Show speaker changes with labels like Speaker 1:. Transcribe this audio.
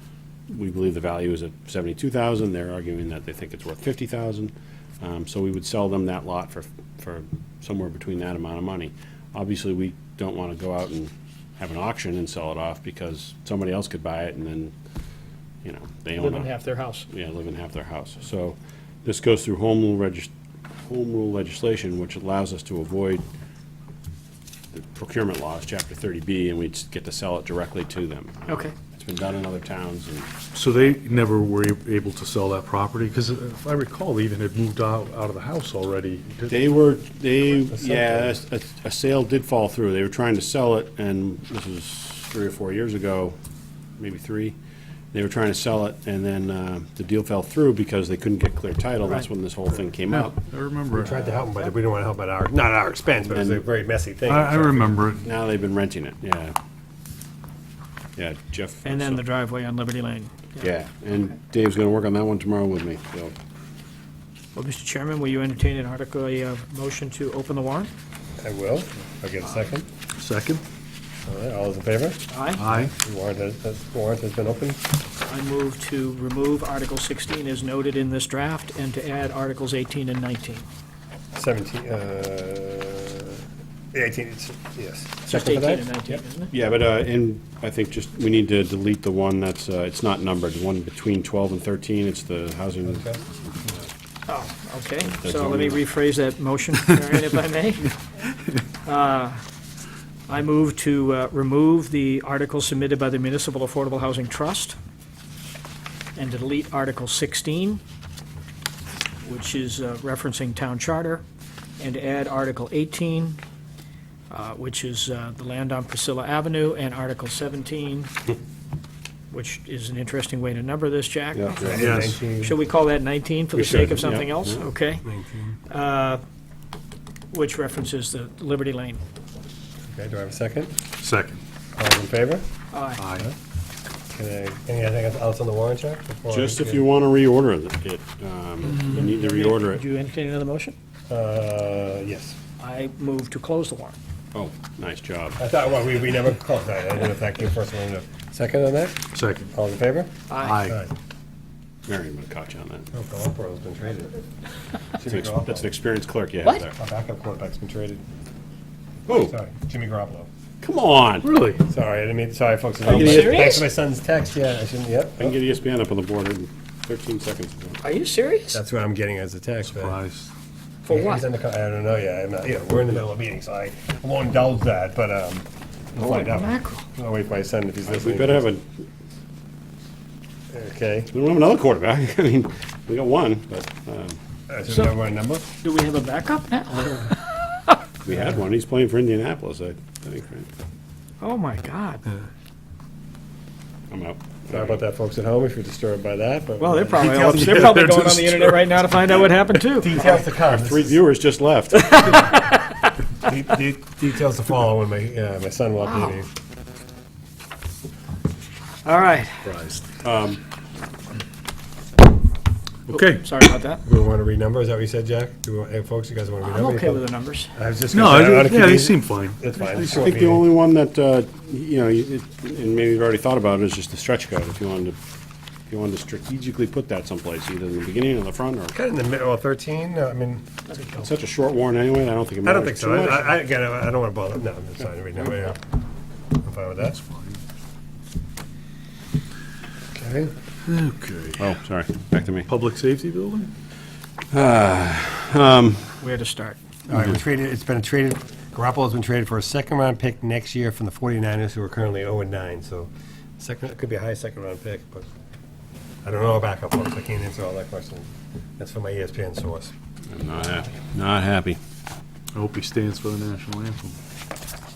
Speaker 1: we believe the value is at seventy-two thousand. They're arguing that they think it's worth fifty thousand. Um, so we would sell them that lot for, for somewhere between that amount of money. Obviously, we don't want to go out and have an auction and sell it off because somebody else could buy it and then, you know, they own it
Speaker 2: live in half their house.
Speaker 1: yeah, live in half their house. So this goes through home rule regis, home rule legislation, which allows us to avoid the procurement laws, chapter thirty B, and we just get to sell it directly to them.
Speaker 2: Okay.
Speaker 1: It's been done in other towns and
Speaker 3: So they never were a- able to sell that property? Because if I recall, they even had moved out, out of the house already.
Speaker 1: they were, they, yeah, a, a sale did fall through. They were trying to sell it and this was three or four years ago, maybe three. They were trying to sell it and then, uh, the deal fell through because they couldn't get clear title. That's
Speaker 2: Right.
Speaker 1: when this whole thing came
Speaker 3: Yeah,
Speaker 1: up.
Speaker 3: I remember. it.
Speaker 4: Tried to help them, but we didn't want to help at our, not at our expense, but it was a very messy thing.
Speaker 3: I, I remember it.
Speaker 1: Now they've been renting it, yeah. Yeah, Jeff.
Speaker 2: And then
Speaker 1: so-
Speaker 2: the driveway on Liberty Lane.
Speaker 1: Yeah, and Dave's gonna work on that one tomorrow with me, so.
Speaker 2: Well, Mr. Chairman, will you entertain an article, a uh, motion to open the warrant?
Speaker 4: I will. I'll get a second.
Speaker 3: Second?
Speaker 4: All right, all those in favor?
Speaker 2: Aye.
Speaker 3: Aye.
Speaker 4: The Warrant has, the warrant has been opened.
Speaker 2: I move to remove Article 16 as noted in this draft and to add Articles 18 and 19.
Speaker 4: Seventeen, uh, eighteen, it's, yes.
Speaker 2: Just
Speaker 4: Second
Speaker 2: 18
Speaker 4: for that?
Speaker 2: and 19, isn't it?
Speaker 1: Yeah, but, uh, and I think just, we need to delete the one that's, uh, it's not numbered, the one between twelve and thirteen, it's the housing.
Speaker 4: Okay.
Speaker 2: Oh, okay.
Speaker 1: That's
Speaker 2: So
Speaker 1: all
Speaker 2: let me
Speaker 1: we-
Speaker 2: rephrase that motion, Marion, if I may. Uh, I move to uh, remove the article submitted by the Municipal Affordable Housing Trust and to delete Article 16, which is uh, referencing town charter, and to add Article 18, uh, which is uh, the land on Priscilla Avenue, and Article 17, which is an interesting way to number this, Jack.
Speaker 1: Yeah, yeah.
Speaker 3: Yes.
Speaker 4: Nineteen.
Speaker 2: Shall we call that 19 for
Speaker 1: We
Speaker 2: the sake
Speaker 1: should,
Speaker 2: of something
Speaker 1: yeah,
Speaker 2: else?
Speaker 1: yeah.
Speaker 2: Okay. Uh, Which references the Liberty Lane.
Speaker 4: Okay, do I have a second?
Speaker 3: Second.
Speaker 4: All those in favor?
Speaker 2: Aye.
Speaker 3: Aye.
Speaker 4: Can I, anything else on the warrant, Jack? before I-
Speaker 1: Just if you wanna reorder it- it, um, you need to reorder
Speaker 2: Do
Speaker 1: it.
Speaker 2: you entertain another motion?
Speaker 4: Uh, yes.
Speaker 2: I move to close the warrant.
Speaker 1: Oh, nice job.
Speaker 4: I thought, well, we, we never called that. I didn't know if that came first or not. Second on that?
Speaker 3: Second.
Speaker 4: All in favor?
Speaker 3: Aye.
Speaker 1: Marion would have caught you on that.
Speaker 4: Oh, Garoppolo's been traded.
Speaker 1: That's an
Speaker 4: Jimmy
Speaker 1: ex- That's an
Speaker 4: Garoppolo.
Speaker 1: experienced clerk you
Speaker 2: What?
Speaker 1: have there.
Speaker 4: Our backup quarterback's been traded.
Speaker 1: Oh,
Speaker 4: Sorry, Jimmy Garoppolo.
Speaker 1: come on.
Speaker 3: Really?
Speaker 4: Sorry, I didn't mean, sorry, folks.
Speaker 1: Are you serious?
Speaker 4: Thanks for my son's text, yeah, I shouldn't, yep.
Speaker 1: I can get E ESPN up on the board in thirteen seconds.
Speaker 2: Are you serious?
Speaker 4: That's what I'm getting as a text. but-
Speaker 3: Surprise.
Speaker 2: For
Speaker 4: He's
Speaker 2: what?
Speaker 4: in the co- I don't know, yeah, I'm not, yeah, we're in the middle of a meeting, so I I won't indulge that, but, um, we'll find out.
Speaker 2: Mackerel.
Speaker 4: I'll wait for my son if he's
Speaker 1: We
Speaker 4: listening.
Speaker 1: better have a,
Speaker 4: Okay.
Speaker 1: we don't have another quarterback. I mean, we got one, but, um,
Speaker 4: Uh, So we have our number?
Speaker 2: Do we have a backup Oh, now?
Speaker 1: we had one. He's playing for Indianapolis, I think, right?
Speaker 2: Oh, my God.
Speaker 1: Uh, I'm out.
Speaker 4: Sorry about that, folks at home, if you're disturbed by that, but.
Speaker 2: Well, they're probably, all-
Speaker 3: Details-
Speaker 2: they're
Speaker 3: yeah,
Speaker 2: probably
Speaker 3: they're
Speaker 2: going on the
Speaker 3: disturbed.
Speaker 2: internet right now to find out what happened, too.
Speaker 4: Details to come.
Speaker 1: Three viewers just left.
Speaker 4: De- de- Details to follow when my, uh, my son walks in. here.
Speaker 2: All right.
Speaker 3: Okay.
Speaker 2: Sorry about that.
Speaker 4: Do we want to read numbers? Is that what you said, Jack? Do we, hey, folks, you guys want to read
Speaker 2: I'm
Speaker 4: numbers?
Speaker 2: okay with the numbers.
Speaker 4: I was just.
Speaker 3: No,
Speaker 4: gonna say, I
Speaker 3: I
Speaker 4: oughta
Speaker 3: think- yeah,
Speaker 4: keep
Speaker 3: they
Speaker 4: these-
Speaker 3: seem fine.
Speaker 4: That's fine. it's a
Speaker 1: I
Speaker 4: short
Speaker 1: think the
Speaker 4: meeting.
Speaker 1: only one that, uh, you know, you- it- and maybe you've already thought about it, is just the stretch code. If you wanted to, if you wanted to strategically put that someplace, either in the beginning or the front, or,
Speaker 4: Kind of in the middle, well, thirteen, uh, I mean,
Speaker 1: it's such a short warrant anyway, I don't think it
Speaker 4: I don't
Speaker 1: matters
Speaker 4: think
Speaker 1: too
Speaker 4: so. I,
Speaker 1: much.
Speaker 4: I, I- again, I I don't want to bother, no, I'm sorry, read number, yeah. I'm fine with that. Okay.
Speaker 3: Okay.
Speaker 1: Oh, sorry, back to me.
Speaker 3: Uh, Public safety building?
Speaker 2: Where to start?
Speaker 4: All
Speaker 1: Mm-hmm.
Speaker 4: right, we traded, it's been traded, Garoppolo's been traded for a second round pick next year from the 49ers, who are currently 0 and 9, so second, it could be a high second round pick, but I don't know about backup folks, I can't answer all that question. That's from my E ESPN source.
Speaker 1: I'm not happy, not happy.
Speaker 3: I hope he stands for the national anthem.